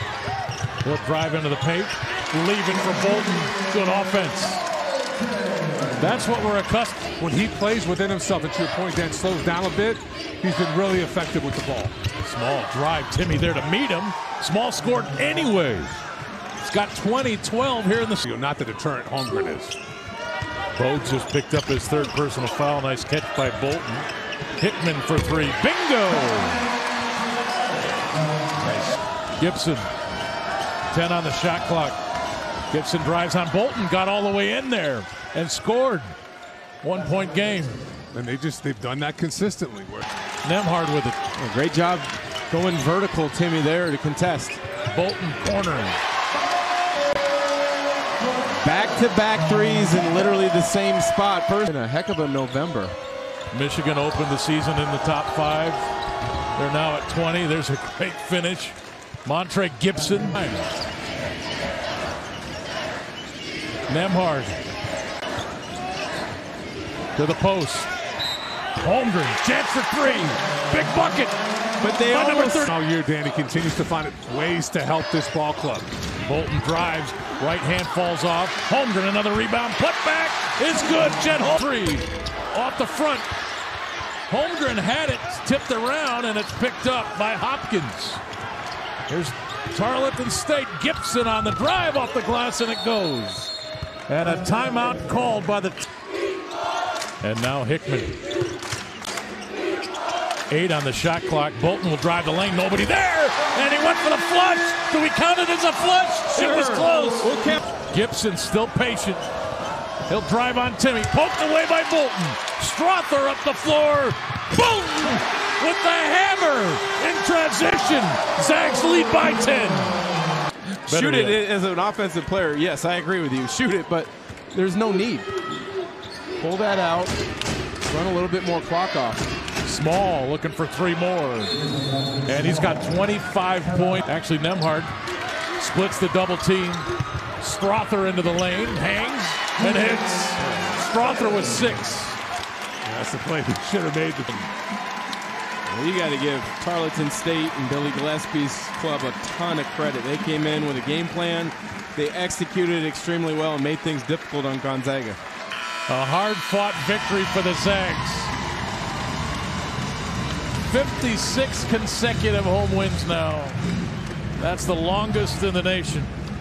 He'll drive into the paint. Leaving for Bolton. Good offense. That's what we're accustomed. When he plays within himself, and to your point, Dan slows down a bit, he's been really effective with the ball. Small drive. Timme there to meet him. Small scored anyway. He's got 20-12 here in the. Not the deterrent Holmgren is. Bogues just picked up his third personal foul. Nice catch by Bolton. Hickman for three. Bingo! Nice. Gibson. 10 on the shot clock. Gibson drives on Bolton. Got all the way in there and scored. One point game. And they just, they've done that consistently. Nembhard with it. Well, great job going vertical, Timme, there to contest. Bolton corner. Back-to-back threes in literally the same spot. First in a heck of a November. Michigan opened the season in the top five. They're now at 20. There's a great finish. Montre Gibson. Nembhard. To the post. Holmgren. Chance for three. Big bucket. But they By number almost 30. All year, Danny continues to find ways to help this ball club. Bolton drives. Right hand falls off. Holmgren another rebound. Put back It's good. Jet Hol- three. Off the front. Holmgren had it tipped around, and it's picked up by Hopkins. Here's Tarleton State. Gibson on the drive off the glass, and it goes. And a timeout called by the. And now Hickman. Eight on the shot clock. Bolton will drive the lane. Nobody there. And he went for the flush. Do we count it as a flush? Sure. It was close. We'll count. Gibson still patient. He'll drive on Timme. Poked away by Bolton. Strawther up the floor. Bolton with the hammer in transition. Zags lead by 10. Better Shoot it yet. as an offensive player. Yes, I agree with you. Shoot it, but there's no need. Pull that out. Run a little bit more clock off. Small looking for three more. And he's got 25 points. Actually, Nembhard splits the double team. Strawther into the lane, hangs, and hits. Strawther was six. That's the play that should have made. The... Well, you got to give Tarleton State and Billy Gillispie's club a ton of credit. They came in with a game plan. They executed it extremely well and made things difficult on Gonzaga. A hard-fought victory for the Zags. 56 consecutive home wins now. That's the longest in the nation.